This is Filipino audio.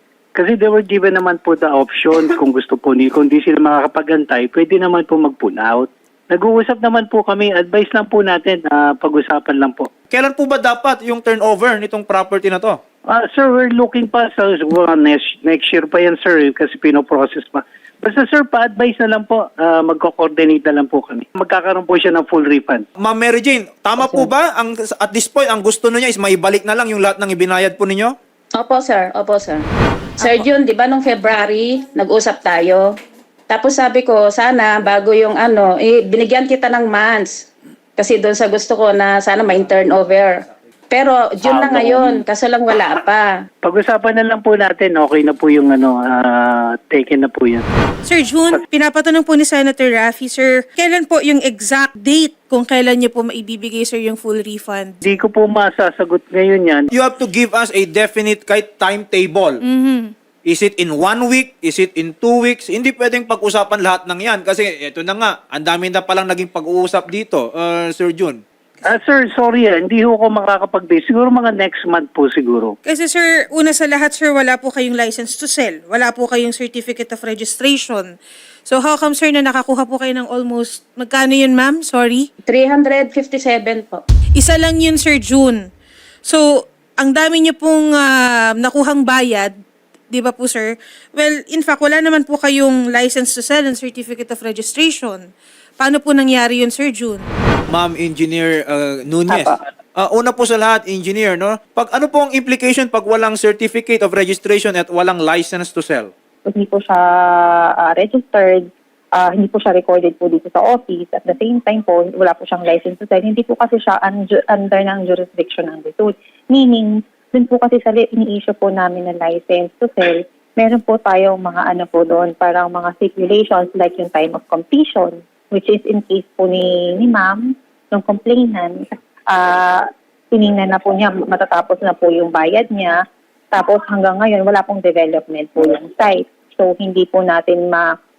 Kasi they were given naman po the option kung gusto po ni, kung di sila makakapagantay, pwede naman po mag-pull out. Nag-uusap naman po kami, advice lang po natin, ah, pag-usapan lang po. Kailan po ba dapat yung turnover nitong property na to? Ah, sir, we're looking pa sa well, next, next year pa yan, sir, kasi pinoprocess pa. Basta, sir, pa-advise na lang po, ah, magko-coordinate na lang po kami. Magkakaroon po siya ng full refund. Ma'am Mary Jane, tama po ba ang at this point ang gusto niya is maibalik na lang yung lahat ng ibinayad po ninyo? Opo, sir. Opo, sir. Sir Jun, di ba nung February, nag-usap tayo. Tapos sabi ko, sana bago yung ano, eh, binigyan kita ng months. Kasi doon sa gusto ko na sana may turnover. Pero June na ngayon, kaso lang wala pa. Pag-usapan na lang po natin, okay na po yung ano, ah, taken na po yan. Sir June, pinapatanong po ni Senator Raffy, sir, kailan po yung exact date kung kailan niyo po maibibigay, sir, yung full refund? Hindi ko po masasagot ngayon yan. You have to give us a definite kahit timetable. Mhm. Is it in one week? Is it in two weeks? Hindi pwedeng pag-usapan lahat ng yan kasi ito na nga, ang dami na palang naging pag-uusap dito, uh, Sir Jun. Ah, sir, sorry ah, hindi ho ako makakapag-base. Siguro mga next month po siguro. Kasi sir, una sa lahat sir, wala po kayong license to sell. Wala po kayong certificate of registration. So how come sir na nakakuha po kayo ng almost, magkano yun ma'am? Sorry? 357 po. Isa lang yun sir, June. So, ang dami niyo pong ah, nakuhang bayad, di ba po sir? Well, in fact, wala naman po kayong license to sell and certificate of registration. Paano po nangyari yun sir, June? Ma'am Engineer uh, Nunez. Ah, una po sa lahat, engineer, no? Pag ano po ang implication pag walang certificate of registration at walang license to sell? hindi po siya ah, registered, ah, hindi po siya recorded po dito sa office. At the same time po, wala po siyang license to sell. Hindi po kasi siya un- under ng jurisdiction ng DSUD. Meaning, dun po kasi sa ini-issue po namin ng license to sell, meron po tayong mga ano po doon, parang mga stipulations like yung time of completion, which is in case po ni, ni ma'am, ng complainant, ah tiningnan na po niya, matatapos na po yung bayad niya, tapos hanggang ngayon, wala pong development po yung site. So, hindi po natin ma,